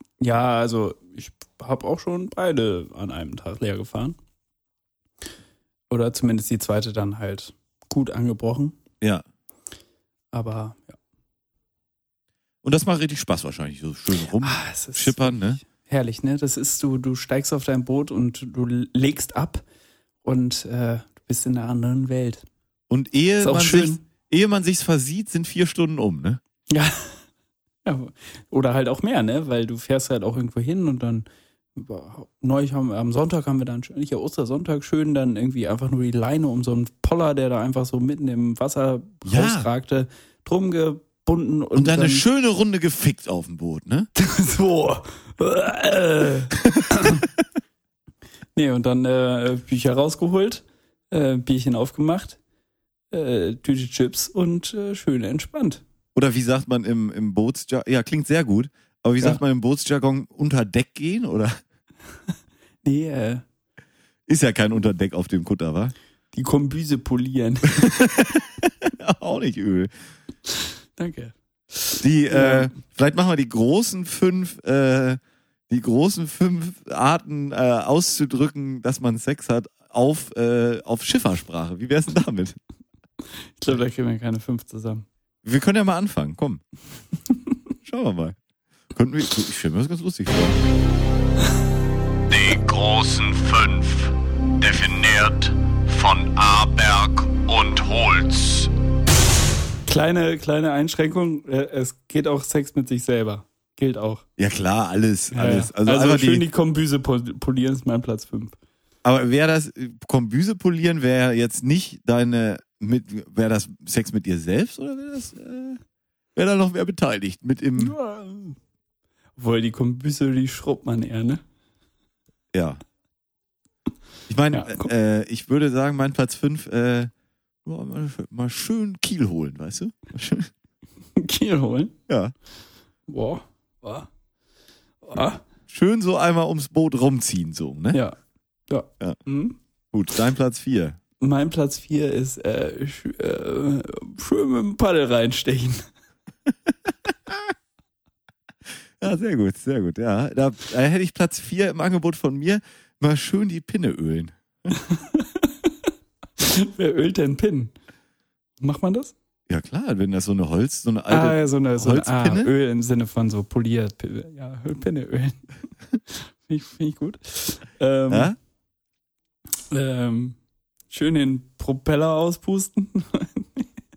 Ja, also ich habe auch schon beide an einem Tag leer gefahren. Oder zumindest die zweite dann halt gut angebrochen. Ja. Aber ja. Und das macht richtig Spaß wahrscheinlich, so schön Ah, es ist rumschippern, ne? herrlich, ne? Das ist, du, du steigst auf dein Boot und du legst ab und äh, du bist in einer anderen Welt. Und ehe Ist auch man, schön. sich, ehe man sich's versieht, sind vier Stunden um, ne? Ja. ja. Oder halt auch mehr, ne? Weil du fährst halt auch irgendwo hin und dann boah, neulich haben wir, am Sonntag haben wir dann schön, ja, Ostersonntag schön, dann irgendwie einfach nur die Leine um so einen Poller, der da einfach so mitten im Wasser Ja. rausragte, drum gebunden und, Und, dann eine dann schöne Runde gefickt auf dem Boot, ne? so. Äh. nee, und dann äh, Bücher rausgeholt, äh, Bierchen aufgemacht, äh, Tüte Chips und äh, schön entspannt. Oder wie sagt man im, im Bootsjargon, ja, klingt sehr gut, aber wie Ja. sagt man im Bootsjargon, unter Deck gehen oder? Nee, äh, Ist ja kein Unterdeck auf dem Kutter, wa? die Kombüse polieren. Auch nicht übel. Danke. Die, Ja. äh, vielleicht machen wir die großen fünf, äh, die großen fünf Arten äh, auszudrücken, dass man Sex hat, auf, äh, auf Schiffersprache. Wie wär's denn damit? Ich glaube, da kriegen wir keine fünf zusammen. Wir können ja mal anfangen, komm. Schauen wir mal. Könnten wir, ich stelle mir das ganz lustig vor. Die großen fünf, definiert von Aberg und Holz. Kleine, kleine Einschränkung. äh, Es geht auch Sex mit sich selber. Gilt auch. Ja klar, alles, Ja, alles. ja. Also, also einfach schön die, die, Kombüse pol- polieren ist mein Platz fünf. aber wäre das, äh, Kombüse polieren wäre jetzt nicht deine, mit, wäre das Sex mit dir selbst oder wäre das, äh, wäre da noch mehr beteiligt mit im, Obwohl die Kombüse, die schrubbt man eher, ne? Ja. Ich meine, Ja, guck. äh, ich würde sagen, mein Platz 5, äh, ja, mal, mal schön Kiel holen, weißt du? Mal schön- Kiel holen. Ja. Boah. Boah. Boah. Schön so einmal ums Boot rumziehen, so, ne? Ja. Ja. Ja. Mhm. Gut, dein Platz 4. Mein Platz vier ist äh, sch äh, schön mit dem Paddel reinstechen. Ja, sehr gut, sehr gut, ja. Da, da hätte ich Platz 4 im Angebot von mir, mal schön die Pinne ölen. Wer ölt denn Pin? Macht man das? Ja klar, wenn das so eine Holz, so eine ah, alte. ja, so eine, so eine ah, Holzpinne? Öl im Sinne von so poliert. P- Ja, Pinne, Öl. Finde ich, find ich gut. Ähm, ja? ähm, schön den Propeller auspusten.